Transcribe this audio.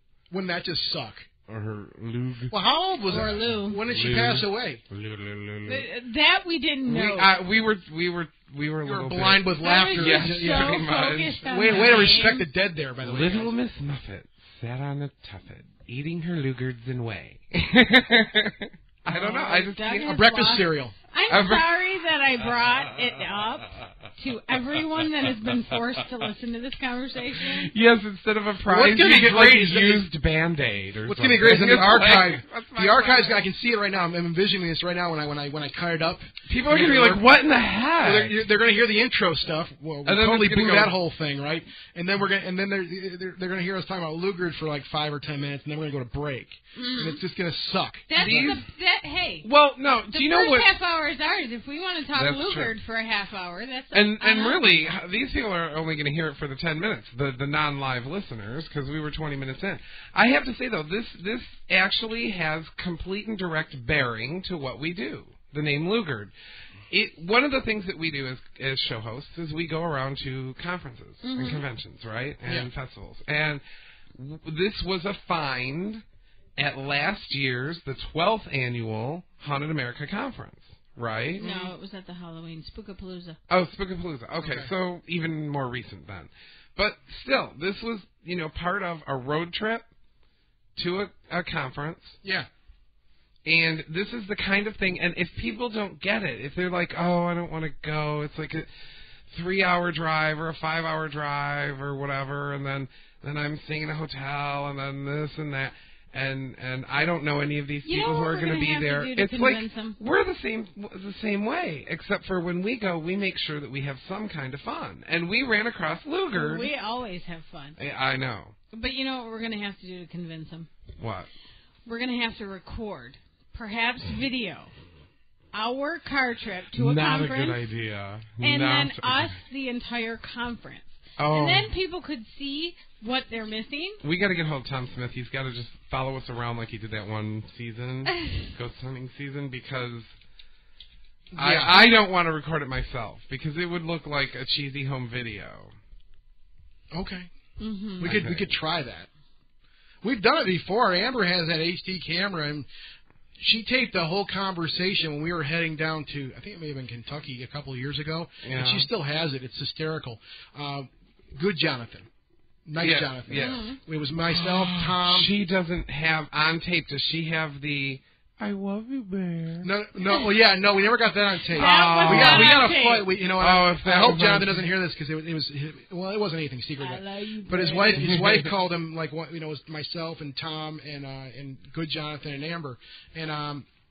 Wouldn't that just suck? Or her Lug. Well, how old was Or her? Lou. When did she Lou. pass away? Th- That we didn't We, know. uh, we were we were we were a You little were blind bit, with I laughter. was Yes, just yeah, so pretty much. focused on Way, the way to name. respect the dead there, by the way. Little guys. Miss Muffet sat on a tuffet, eating her Lugards and whey. I don't know. I just Doug can't. A has breakfast lost- cereal. I'm A bre- sorry that I brought it up to everyone that has been forced to listen to this conversation. Yes, instead of a prize, What's gonna you be get like great a is that- used band aid or What's something. gonna be great is in the It's archive. what's my the archives. I can see it right now. I'm envisioning this right now when I when I when I cut it up. People are gonna be like, "What in the heck?" Well, they're, they're going to hear the intro stuff. Well, we'll And then totally it's gonna boo go- that whole thing, right? And then we're going, to and then they're they're, they're going to hear us talking about Lugard for like five or ten minutes, and then we're going to go to break, and mm-hmm. it's just going to suck. That's the that hey. well, no. The Do you know first what? half hour is ours. If we want to talk That's Lugard for a half hour, that's And And and Uh-huh. really, these people are only going to hear it for the ten minutes, the the non-live listeners, because we were twenty minutes in. I have to say though, this this actually has complete and direct bearing to what we do. The name Lugard. It one of the things that we do as as show hosts is we go around to conferences and conventions, right, and festivals, and w- this was a find at last year's the twelfth annual Haunted America conference, right? No, it was at the Halloween Spookapalooza. Oh, Spookapalooza. Okay, Okay. so even more recent then. But still, this was, you know, part of a road trip to a, a conference. Yeah. And this is the kind of thing, and if people don't get it, if they're like, oh, I don't want to go, it's like a three hour drive or a five hour drive or whatever, and then, then I'm staying in a hotel, and then this and that. And and I don't know any of these You people who are going gonna be to there. to it's like them? we're the same the same way, except for when we go, we make sure that we have some kind of fun. And we ran across Lugard. We always have fun. I I know But you know what we're going to have to do to convince them? what. We're going to have to record, perhaps video, our car trip to a Not a conference. good idea. And Not then a- us the entire conference. Oh. And then people could see what they're missing. We got to get hold of Tom Smith. He's got to just follow us around like he did that one season, ghost hunting season, because Yeah. I I don't want to record it myself because it would look like a cheesy home video. Okay. hmm We could we could try that. We've done it before. Amber has that HD camera, and she taped the whole conversation when we were heading down to I think it may have been Kentucky a couple of years ago, Yeah. and she still has it. It's hysterical. Uh, good Jonathan, nice Yeah, Jonathan. yeah. It was myself, Tom. She doesn't have on tape. Does she have the "I love you, bear"? no, no, well, yeah, no, we never got that on tape. That was we Oh. got we got a tape. fight. We, you know, Oh, I, I hope Jonathan tape. doesn't hear this because it, was- it was well, it wasn't anything secret. I but- love you, But his wife, his wife called him like one- you know, it was myself and Tom and uh, and good Jonathan and Amber, and um,